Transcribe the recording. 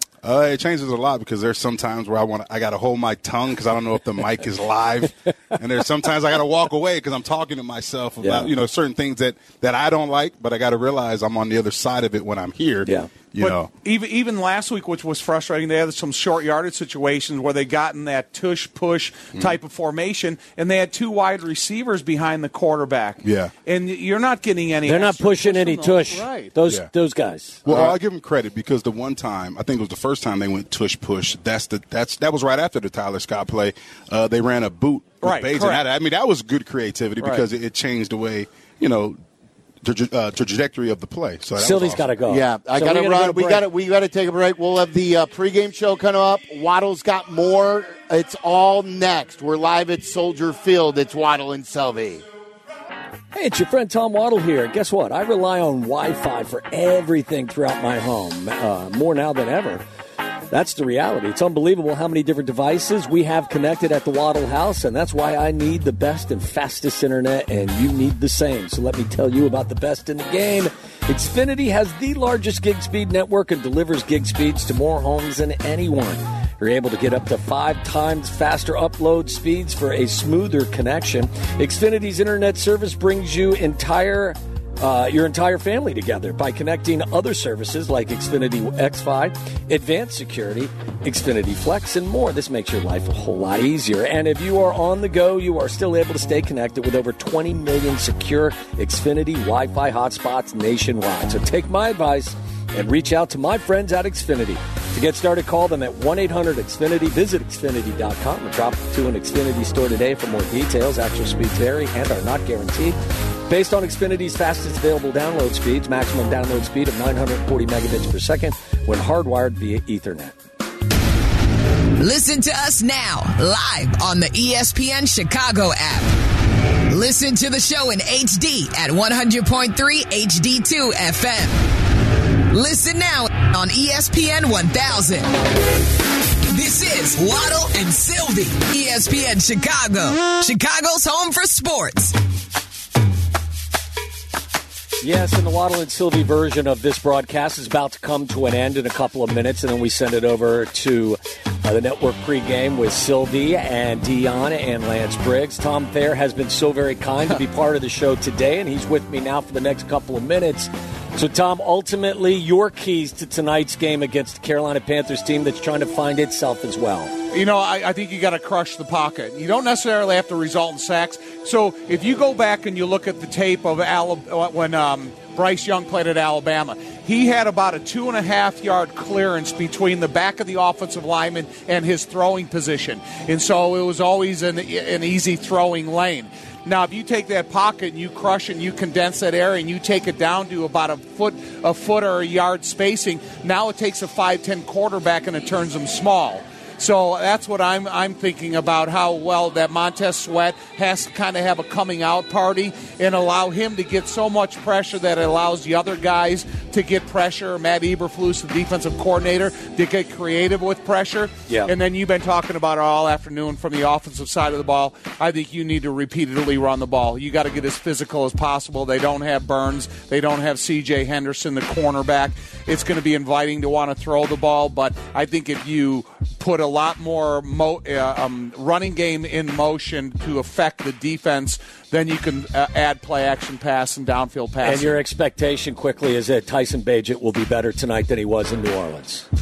Uh, it changes a lot because there's some times where I want I got to hold my tongue because I don't know if the mic is live, and there's sometimes I got to walk away because I'm talking to myself about Yeah. you know certain things that that I don't like, but I got to realize I'm on the other side of it when I'm here. Yeah. you but know. even even last week, which was frustrating, they had some short yardage situations where they got in that tush push Mm-hmm. type of formation, and they had two wide receivers behind the quarterback. Yeah. and you're not getting any. They're not extra pushing push any from the- tush. Right. Those, Yeah. those guys. Well, Uh, I'll give him credit because the one time I think it was the first time they went tush push. That's the that's that was right after the Tyler Scott play. Uh, they ran a boot with Right, Bays, and correct. I, I mean that was good creativity Right. because it, it changed the way you know tra- uh, trajectory of the play. So that Sylvie's has got to go. Yeah, I So gotta we run. a we break. got to we got to take a break. We'll have the uh, pregame show coming up. Waddle's got more. It's all next. We're live at Soldier Field. It's Waddle and Selvey. Hey, it's your friend Tom Waddle here. Guess what? I rely on Wi Fi for everything throughout my home, uh, more now than ever. That's the reality. It's unbelievable how many different devices we have connected at the Waddle House, and that's why I need the best and fastest internet, and you need the same. So let me tell you about the best in the game. Xfinity has the largest gig speed network and delivers gig speeds to more homes than anyone. You're able to get up to five times faster upload speeds for a smoother connection. Xfinity's internet service brings you entire uh, your entire family together by connecting other services like Xfinity X5, Advanced Security, Xfinity Flex, and more. This makes your life a whole lot easier. And if you are on the go, you are still able to stay connected with over 20 million secure Xfinity Wi Fi hotspots nationwide. So take my advice and reach out to my friends at Xfinity. To get started, call them at 1 800 Xfinity, visit Xfinity.com, or drop to an Xfinity store today for more details. Actual speeds vary and are not guaranteed. Based on Xfinity's fastest available download speeds, maximum download speed of 940 megabits per second when hardwired via Ethernet. Listen to us now, live on the E ESPN Chicago app. Listen to the show in HD at 100.3 HD2 FM. Listen now on E ESPN 1000. This is Waddle and Sylvie, E ESPN Chicago, Chicago's home for sports. Yes, and the Waddle and Sylvie version of this broadcast is about to come to an end in a couple of minutes, and then we send it over to uh, the network pregame with Sylvie and Dion and Lance Briggs. Tom Thayer has been so very kind to be part of the show today, and he's with me now for the next couple of minutes. So, Tom, ultimately, your keys to tonight's game against the Carolina Panthers team that's trying to find itself as well. You know, I, I think you got to crush the pocket. You don't necessarily have to result in sacks. So if you go back and you look at the tape of Alabama, when um, Bryce Young played at Alabama, he had about a two and a half yard clearance between the back of the offensive lineman and his throwing position, and so it was always an, an easy throwing lane. Now, if you take that pocket and you crush and you condense that area and you take it down to about a foot, a foot or a yard spacing, now it takes a 5'10 quarterback and it turns them small. So that's what I'm I'm thinking about how well that Montez Sweat has to kind of have a coming out party and allow him to get so much pressure that it allows the other guys to get pressure. Matt Eberflus, the defensive coordinator, to get creative with pressure. Yeah. And then you've been talking about it all afternoon from the offensive side of the ball. I think you need to repeatedly run the ball. You got to get as physical as possible. They don't have Burns. They don't have C.J. Henderson, the cornerback. It's going to be inviting to want to throw the ball, but I think if you put a lot more mo- uh, um, running game in motion to affect the defense, then you can uh, add play action pass and downfield pass. And your expectation quickly is that Tyson Bajet will be better tonight than he was in New Orleans.